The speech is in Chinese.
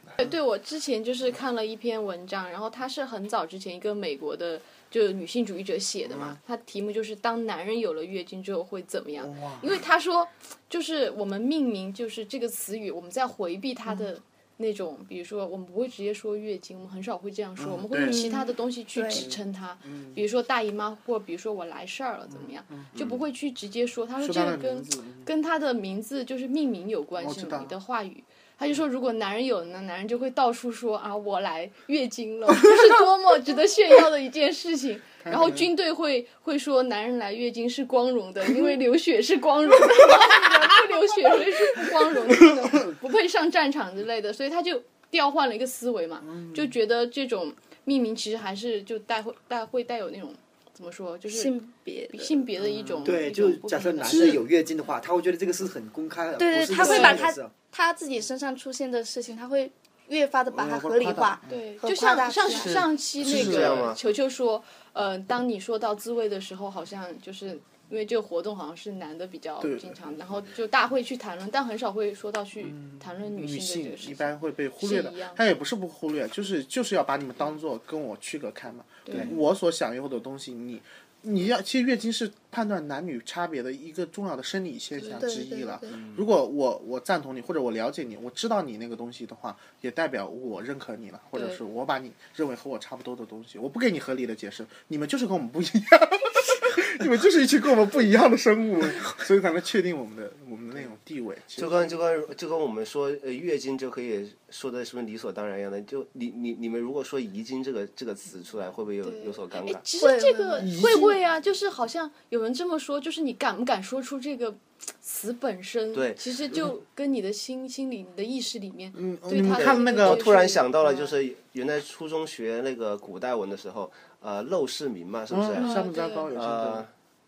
对，对我之前就是看了一篇文章，然后它是很早之前一个美国的就女性主义者写的嗯嘛，它题目就是当男人有了月经之后会怎么样？因为他说，就是我们命名就是这个词语，我们在回避它的。那种，比如说，我们不会直接说月经，我们很少会这样说，我们会用嗯对嗯其他的东西去对支撑它，比如说大姨妈，或比如说我来事儿了，怎么样，就不会去直接说。他说嗯说这他个的跟名字，嗯跟他的名字就是命名有关我系哦知吗，道你的话语。他就说，如果男人有呢，男人就会到处说啊，我来月 经了，这是多么值得炫耀的一件事情。然后军队会会说，男人来月经是光荣的， 因为流血是光荣的，但是人不流血所以是不光荣的，不能不配上战场之类的。所以他就调换了一个思维嘛，嗯就觉得这种命名其实还是就带会带会带有那种怎么说，就是性别的性别的一种对，一种就不假设平等男的有月经的话，他会觉得这个是很公开的，对对不是他会私把密的他事他自己身上出现的事情，他会越发的把它嗯合理化。对，和就夸大像上是上期那是这样个吗球球说，呃，当你说到自慰的时候，好像就是因为这个活动好像是男的比较经常，然后就大会去谈论，但很少会说到去谈论女女性的这性个一事情。般会被忽略的是一样，但也不是不忽略，就是就是要把你们当做跟我区隔开嘛。对我所享有的东西，你你要其实月经是判断男女差别的一个重要的生理现象对之对一了对。如果我我赞同你，或者我了解你，我知道你那个东西的话，也代表我认可你了，或者对是我把你认为和我差不多的东西，我不给你合理的解释，你们就是跟我们不一样， 你们就是一群跟我们不一样的生物，所以才能确定我们的我们的那种地位。其实就跟就跟就跟我们说呃月经就可以说的是不是理所当然一样的？就你你你们如果说遗精这个这个词出来，会不会有有所尴尬？其实这个会不会啊？就是好像有人这么说，就是你敢不敢说出这个词本身？对其实就跟你的心心里、你的意识里面，嗯对你们他的看那这个个我我接突然受想到了，就嗯是原来初中学那个古代文的时候，呃，陋室铭嘛，是不是？嗯，上面加对高有上呃高，